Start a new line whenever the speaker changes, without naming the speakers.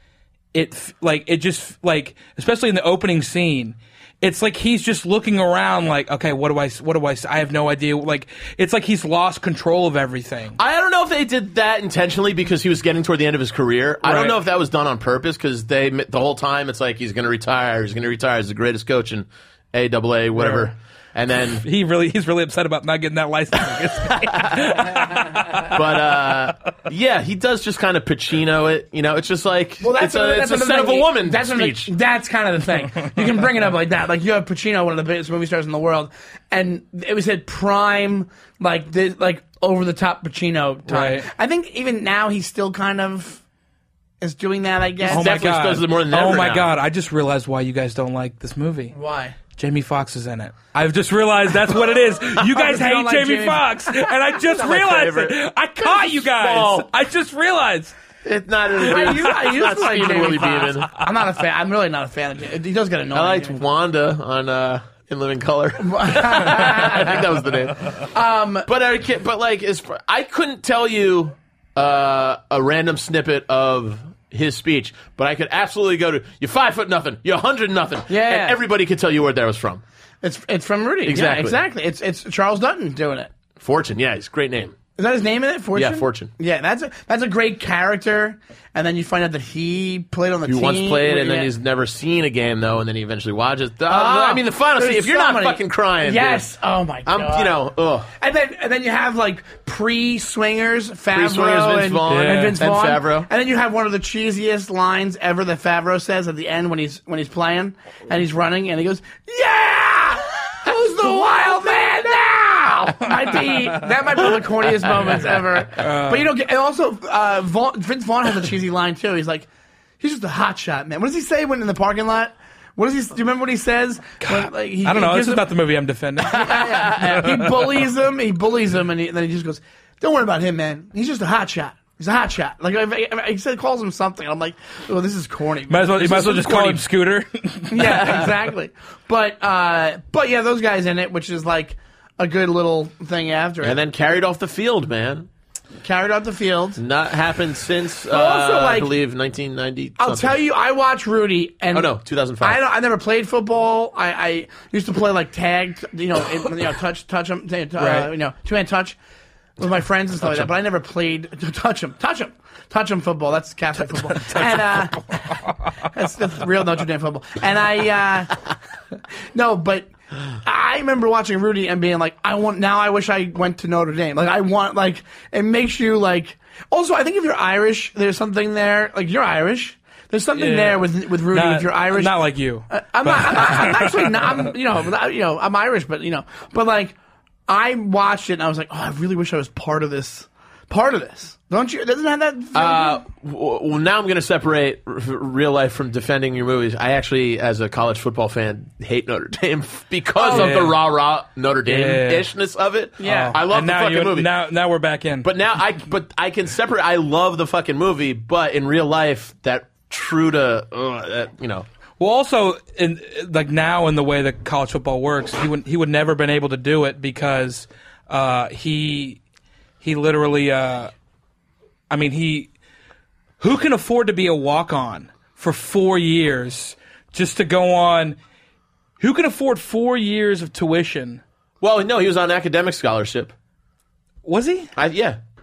it f- like it just f- like especially in the opening scene. It's like he's just looking around, like, okay, what do I, s- what do I, s- I have no idea. Like, it's like he's lost control of everything.
I don't know if they did that intentionally because he was getting toward the end of his career. I
Right.
don't know if that was done on purpose because they the whole time it's like he's going to retire, he's going to retire, he's the greatest coach in A, double A, whatever.
Yeah.
And then
He really, he's really upset about not getting that license.
but uh, yeah, he does just kind of Pacino it. You know, it's just like it's a, it's a
another
son of
thing.
a woman
That's another-
speech.
that's kind of the thing. You can bring it up like that. Like you have Pacino, one of the biggest movie stars in the world, and it was at prime, like this, like over the top Pacino time.
Right.
I think even now he's still kind of is doing that. I guess.
oh my
definitely
god!
does it more than
oh
ever
my
now.
god! I just realized why you guys don't like this movie.
Why?
Jamie Foxx is in it. I've just realized that's what it is. You guys
You don't
hate
like
Jamie
Jamie
Foxx, and I just realized
favorite.
it. I caught you guys.
small.
I just realized.
It's not. As
I used, I used
not
to like
Stephen
Jamie
Willie
Foxx.
Beeman.
I'm not a fan. I'm really not a fan of Jamie. He does get annoying.
I liked Wanda on uh, In Living Color. I think that was the name. Um, but I can but like, as far, I couldn't tell you uh, a random snippet of his speech, but I could absolutely go to you five foot nothing, you a hundred nothing,
Yeah.
and everybody could tell you where that was from.
It's it's from Rudy. Yeah,
Exactly.
exactly. It's it's Charles Dutton doing it.
Fortune, yeah, it's a great name.
Is that his name in it? Fortune.
Yeah, Fortune.
Yeah, that's a that's a great character. And then you find out that he played on the
Who
team.
once played and
Yeah.
then he's never seen a game though, and then he eventually watches. Uh,
Ah,
I mean, the final
there's
scene. If you're
so
not
many-
fucking crying, dude,
yes. oh my god.
I'm. You know, ugh.
And then and then you have like pre swingers, Favreau
Pre-swingers, Vince
and,
Vaughn,
and
Yeah.
Vince
and
Vaughn,
Favreau.
and then you have one of the cheesiest lines ever that Favreau says at the end when he's when he's playing and he's running and he goes, "Yeah, who's the wild man now?" might be that might be one of the corniest moments ever. but you don't get. And also, uh, Vaughn, Vince Vaughn has a cheesy line too. He's like, "He's just a hot shot man." What does he say when in the parking lot? What does he? Do you remember what he says? When, like, he-
I don't
he
know.
gives
This is
him-
not the movie I'm defending.
he bullies him. He bullies him, and, he, then he just goes, "Don't worry about him, man. He's just a hot shot. He's a hot shot." Like I, I, I said, calls him something. And I'm like, "Oh, this is corny."
might as well, you
This
might
is
as well
some
just call him
corny-
Scooter.
yeah, exactly. But uh, but yeah, those guys in it, which is like a good little thing after it.
and then carried off the field, man.
carried out the field.
Not happened since uh,
also, like-
I believe 1990.
I'll tell you, I watch Rudy and
Oh, no, 2005.
I don't, I never played football. I, I used to play like tag, you know, in, you know touch, touch 'em, t- uh,
Right.
you know, two hand touch with my friends and stuff like that. But I never played touch 'em, touch 'em, touch 'em football. That's Catholic football, and uh, that's, that's real Notre Dame football. And I, uh, no, but. I remember watching Rudy and being like, I want now. I wish I went to Notre Dame. Like I want like it makes you like. Also, I think if you're Irish, there's something there. Like you're Irish. There's something
Yeah.
there with with Rudy.
Not-
if you're Irish,
Not like you.
Uh,
I'm not, I'm not. I'm actually not. I'm, you know, I- you know, I'm Irish, but you know, but like, I watched it and I was like, oh, I really wish I was part of this. Part of this, don't you? Doesn't have that. feeling?
Uh, w- well, now I'm going to separate r- real life from defending your movies. I actually, as a college football fan, hate Notre Dame because
Oh,
of the
yeah.
rah rah Notre Dame ishness of it.
Yeah.
I love
And
the
now
fucking
you-
movie.
Now, now we're back in.
but now I but I can separate. I love the fucking movie, but in real life, that true to uh, that, you know.
Well, also, in like now in the way that college football works, he would he would never been able to do it because uh, he he literally, uh, I mean, he who can afford to be a walk on for four years just to go on? Who can afford four years of tuition?
Well, no, he was on academic scholarship.
Was he?
I, yeah,
Are